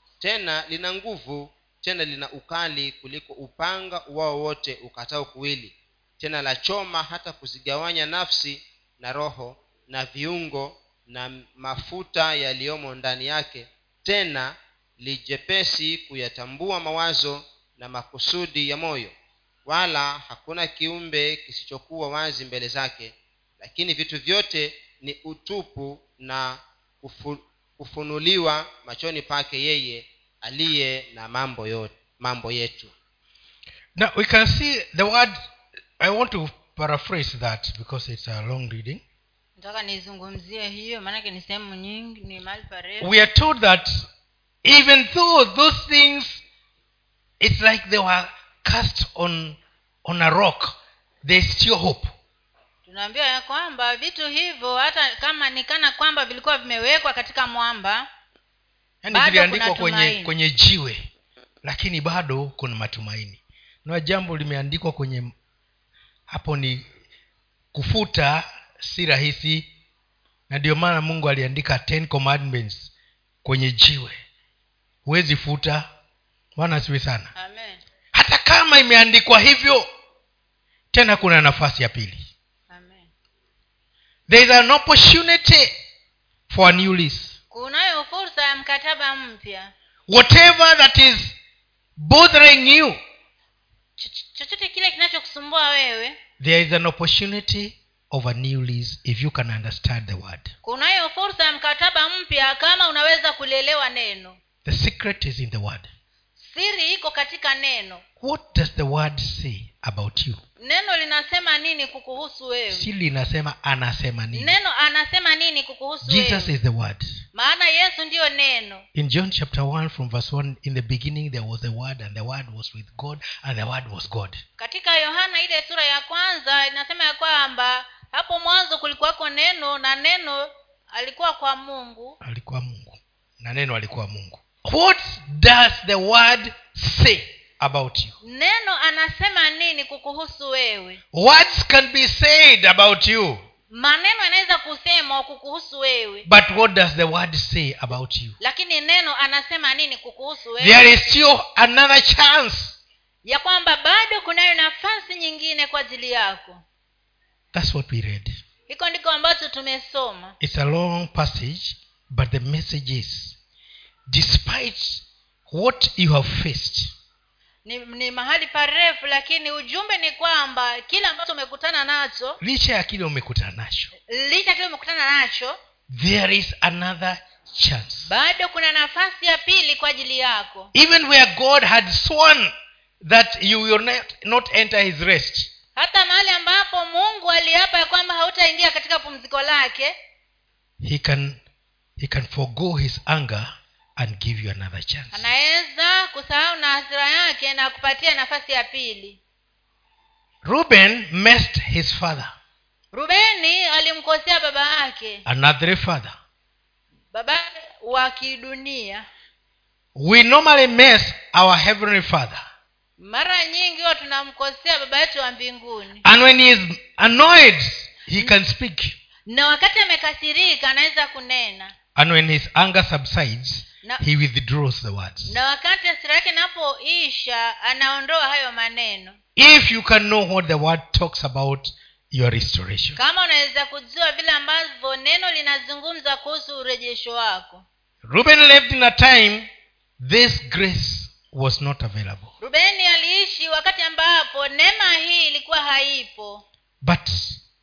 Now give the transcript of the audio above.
tena lina nguvu tena lina ukali kuliko upanga uwao wote ukatao kuwili. Tena la choma hata kuzigawanya nafsi na roho na viungo na mafuta yaliyomo ndani yake tena lijepesi kuyatambua mawazo na makusudi ya moyo. Wala hakuna kiumbe kisichokuwa wazi mbele zake lakini vitu vyote ni utupu na ufu, ufunuliwa machoni pake yeye aliye na mambo yote mambo yetu Now we can see the word. I want to paraphrase that because it's a long reading. nataka nizungumzie hiyo maanake ni sehemu nyingi ni mali parefu We are told that even though those things, it's like they were cast on on a rock, there's still hope. Tunaambiwa ya kwamba vitu hivyo hata kama ni kana kwamba vilikuwa vimewekwa katika mwamba yani Bado kwenye kwenye jiwe lakini bado kuna matumaini. Na jambo limeandikwa kwenye hapo ni kufuta si rahisi na ndio maana mungu aliandika ten commandments kwenye jiwe. Huwezi futa. Bwana asiwe sana. Amen. Hata kama imeandikwa hivyo tena kuna nafasi ya pili there is an opportunity for a new lease. Kunayo fursa ya mkataba mpya. Whatever that is bothering you chochote kile kinachokusumbua wewe there is an opportunity of a new lease if you can understand the word. kunayo fursa ya mkataba mpya kama unaweza kulielewa neno. The secret is in the word. Siri iko katika neno. What does the word say about you neno linasema nini kukuhusu wewe? Si linasema anasema nini? Neno anasema nini kukuhusu jesus wewe is the word. Maana yesu ndiyo neno. In john chapter 1 from verse 1 in the beginning there was a word and the word was with god and the word was god. Katika yohana ile sura ya kwanza inasema ya kwamba hapo mwanzo kulikuwako neno na neno alikuwa kwa mungu. Alikuwa mungu. Na neno alikuwa mungu. What does the word say about you. Neno anasema nini kukuhusu wewe? Words can be said about you maneno yanaweza kusemwa kukuhusu wewe. but what does the word say about you? Lakini neno anasema nini kukuhusu wewe? There is still another chance. Ya kwamba bado kunayo nafasi nyingine kwa ajili yako. That's what we read. Hiko ndiko ambacho tumesoma. It's a long passage but the message is despite what you have faced ni, ni mahali parefu lakini ujumbe ni kwamba kile ambacho umekutana nacho licha ya kile umekutana nacho licha kile umekutana nacho there is another chance. bado kuna nafasi ya pili kwa ajili yako. Even where god had sworn that you will not, not enter his rest. Hata mahali ambapo mungu aliapa ya kwamba hautaingia katika pumziko lake he can he can forgo his anger and give you another chance. Anaweza kusahau na hasira yake na kupatia nafasi ya pili. Ruben messed his father rubeni alimkosea baba yake another father. baba wa kidunia. We normally mess our heavenly father. Mara nyingi huwa tunamkosea baba yetu wa mbinguni. And when he is annoyed he can speak. Na wakati amekasirika anaweza kunena and when his anger subsides na, he withdraws the words. na wakati hasira yake inapoisha anaondoa hayo maneno. If you can know what the word talks about your restoration. Kama unaweza kujua vile ambavyo neno linazungumza kuhusu urejesho wako. Ruben left in a time this grace was not available. Rubeni aliishi wakati ambapo neema hii ilikuwa haipo. But